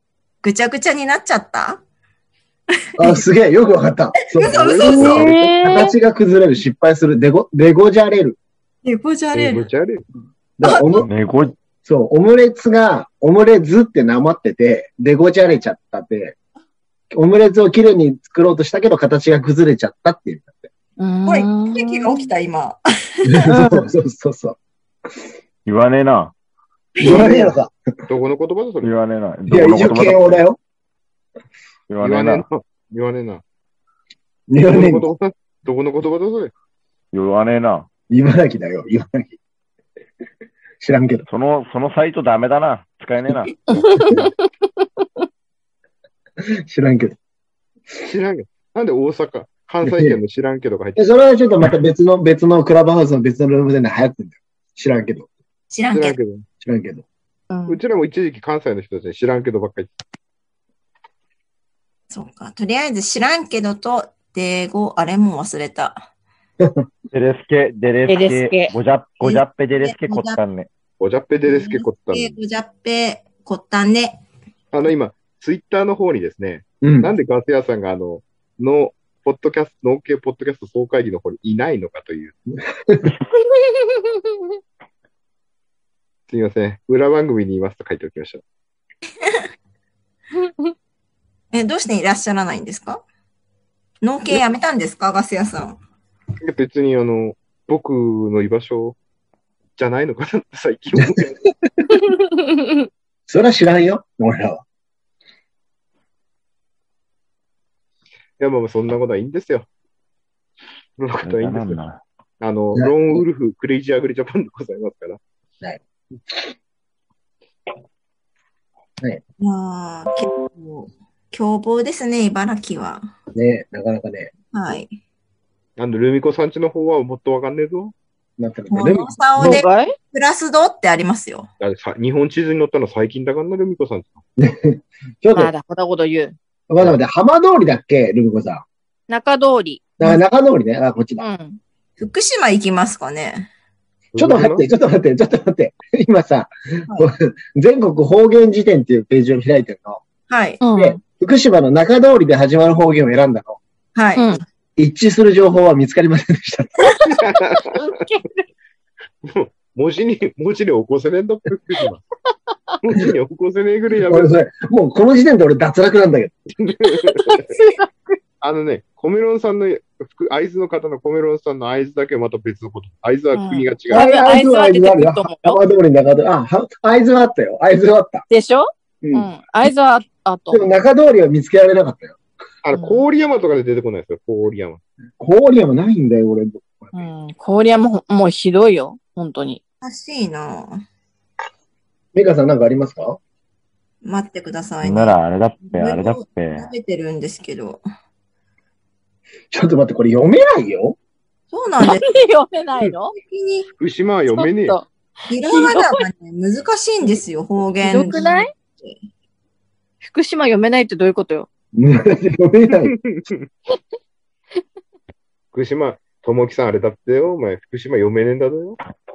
ぐちゃぐちゃになっちゃったあ、すげえ、よくわかった。そう嘘嘘オムレズでえー、形が崩れる、失敗する、でご、でごじゃれる。え、ごじゃれめる。ちゃあれ。だからオムねご、そう、オムレツが、オムレズってなまってて、でごちゃれちゃったって、オムレツをきれいに作ろうとしたけど、形が崩れちゃったっていう。これ、うん奇跡が起きた、今。そうそうそうそう。言わねえな。言わねえのか。どこの言葉だ、それ言。わねえな。いや、一応慶応だよ。言わ言ねえわねえなな。。言わねえな。言わねえのどこの言葉だどこの言葉だ、それ。言わねえな。茨城だよ、茨城。知らんけど。その、そのサイトダメだな。使えねえな。知らんけど。知らんけど。なんで大阪、関西圏の知らんけどが入ってで、それはちょっとまた別の、別のクラブハウスの別のルームでね、流行ってんだよ。知らんけど。知ら るん知けらんど。けど。知らんけど。うんうちらも一時期関西の人たちに知らんけどばっかりそうか。とりあえず知らんけどと、でご、あれも忘れた。デレスケ、デレデレススケケ、ごじゃ、ごじゃっぺデレスケこったんね。おじゃっぺデレスケこったえ、ごじゃっぺ、こったね。あの、今、ツイッターの方にですね、うん。 なんでガス屋さんがあの、の、ポッドキャスト、農系ポッドキャスト総会議の方にいないのかという。すみません。裏番組にいますと書いておきました。え、どうしていらっしゃらないんですか農系やめたんですかガス屋さん。いや別にあの、僕の居場所じゃないのかなって最近思う。それは知らんよ、俺らは。いや、まあまあそんなことはいいんですよ。そんなことはいいんでなんすよ。だあの、ねローンウルフ、クレイジーアグリジャパンでございますから。いやー結構、凶暴ですね、茨城は。ねえなかなかね。はい。なんで、ルミコさんちの方はもっとわかんねえぞ。なかなこかね。の竿どうでかいプラスドってありますよ。あれさ、日本地図に載ったの最近だからな、ルミコさん。ちょっとま、だこんなこと言う。まだまだ、浜通りだっけルミコさん。中通り。だから中通りね。あ、こっちうだ。ん。福島行きますかねちょっと待って、ちょっと待って、ちょっと待って。 今さ、は全国方言辞典っていうページを開いてるの。はい。うん。で、福島の中通りで始まる方言を選んだの。はい。うん一致する情報は見つかりませんでした。文字に、文字で起こせねえんだっぺ、福島。文字に起こせねえぐらいや べ俺それ、もうこの時点で俺脱落なんだけど。あのね、コメロンさんの、福会津の方のコメロンさんの会津だけはまた別のこと。会津は国が違多う。分会津は出てくると思うよ。浜通り、中通り。あ、は合図はあったよ。合図はあった。でしょう。うんん。会津はあとで。も中通りは見つけられなかったよ。あの、郡山とかで出てこないですよ、郡山。郡山ないんだよ、俺。うん。氷はもうもうひどいよ。本当に。 おかしいなぁメカさんなんかありますか待ってくださいな。なね。ら、あれだっぺ、あれだっぺ。食べてるんですけど。ちょっと待って、これ読めないよ。 そうなんです。読めないの的に、福島は読めねえちょよ。っひらがながね、難しいんですよ、方とひ言。どくない福島読めないってどういうことよ。読めない。福島、ともきさんあれだってよ、お前、福島読めねえんだぞよ。